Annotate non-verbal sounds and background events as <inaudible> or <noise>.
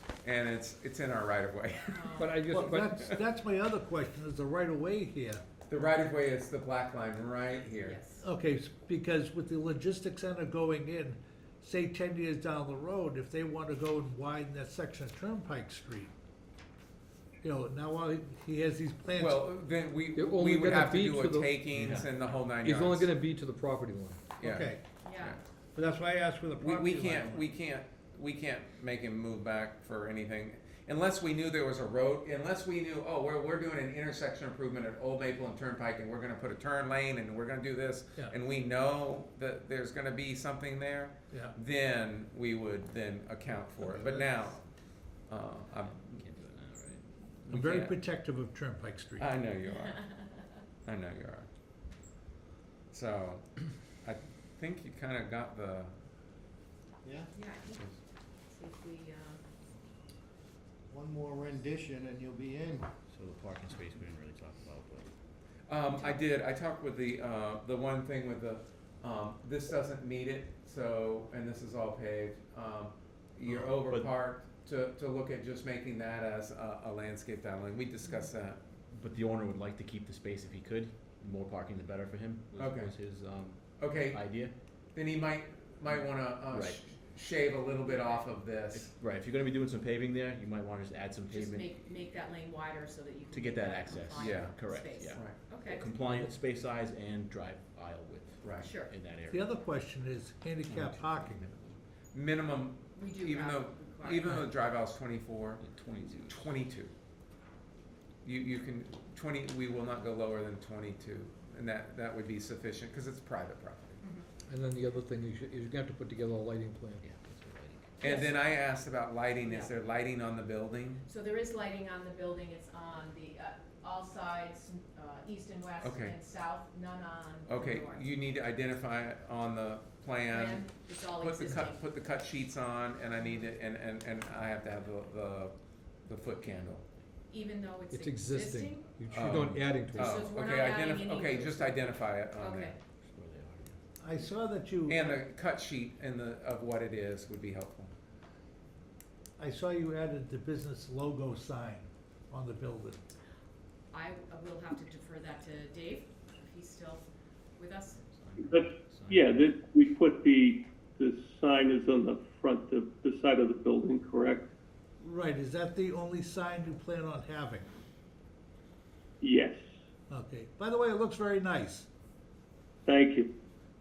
and it's, it's in our right of way. <laughs> But I Well, just, but, that's, that's my other question, is the right of way here. The right of way is the black line right here. Okay, s- because with the logistics center going in, say ten years down the road, if they wanna go and widen that section of Turnpike Street, you know, now while he- he has these plans. Well, then we, They're only we would gonna have to be do to the- a takings and the whole nine it's yards. only gonna be to the property line. Yeah. Okay, Oh, Yeah. but that's why I asked for the We, we property line. can't, we can't, we can't make him move back for anything, unless we knew there was a road, unless we knew, oh, we're, we're doing an intersection improvement at Old Maple and Turnpike, and we're gonna put a turn lane, and we're gonna do this, Yeah. and we know that there's gonna be something there, Yeah, then we would then account for it, but now, uh, I'm. Can't do it now, right? we I'm very can't. protective of Turnpike Street. I know you are. I know you are. So, I think you kinda got the, Yeah, <laughs> Yeah, I think, see if we, uh, one more rendition and you'll be in. So the parking space we didn't really talk about, but Um, I did, I talked with the, uh, the one thing with the, um, this doesn't meet it, so, and this is all paved, um, you're Oh, over but- parked to, to look at just making that as a, a landscape downline, we discussed Mm-hmm. that. but the owner would like to keep the space if he could. The more parking, the better for him. Was, Okay. was his um, Okay, idea. then he might, might wanna, uh, Right. sh- shave a little bit off of this. If- right. If you're going to be doing some paving there, you might want to just add some just pavement make, make that lane wider so that you can. to get keep that access. compliant Yeah. Correct. space. Yeah. Right, Okay, Compliant space size and drive aisle width right. sure, in that area. The other question is handicap parking. Minimum, we do even have though- requirements. even though the drive aisle's twenty-four, Like 22. twenty-two. You, you can, twenty, we will not go lower than twenty-two, and that, that would be sufficient, cause it's private property. And then the other thing, you should, you're gonna have to put together a lighting plan. Yeah. that's what I think. And Yes. then I asked about lighting, is Yeah. there lighting on the building? So there is lighting on the building, it's on the, uh, all sides, uh, east and west Okay. and south, none on the north. Okay, you need to identify it on the plan, Plan, it's all put the existing. cut, put the cut sheets on, and I need to, and, and, and I have to have the, the, the foot candle. Even though it's It's existing, existing, you are not Um, adding to it. Oh, says we're okay, not adding identify, any okay, new- just identify it on okay, there. That's where they are. I saw that you, And the cut sheet and the, of what it is would be helpful. I saw you added the business logo sign on the building. I uh, will have to defer that to Dave, if he's still with us. Sign- But, sign- Yeah, that, we put the, the sign is on the front, the, the side of the building, correct? Right, is that the only sign you plan on having? Yes, Okay, by the way, it looks very nice. thank you.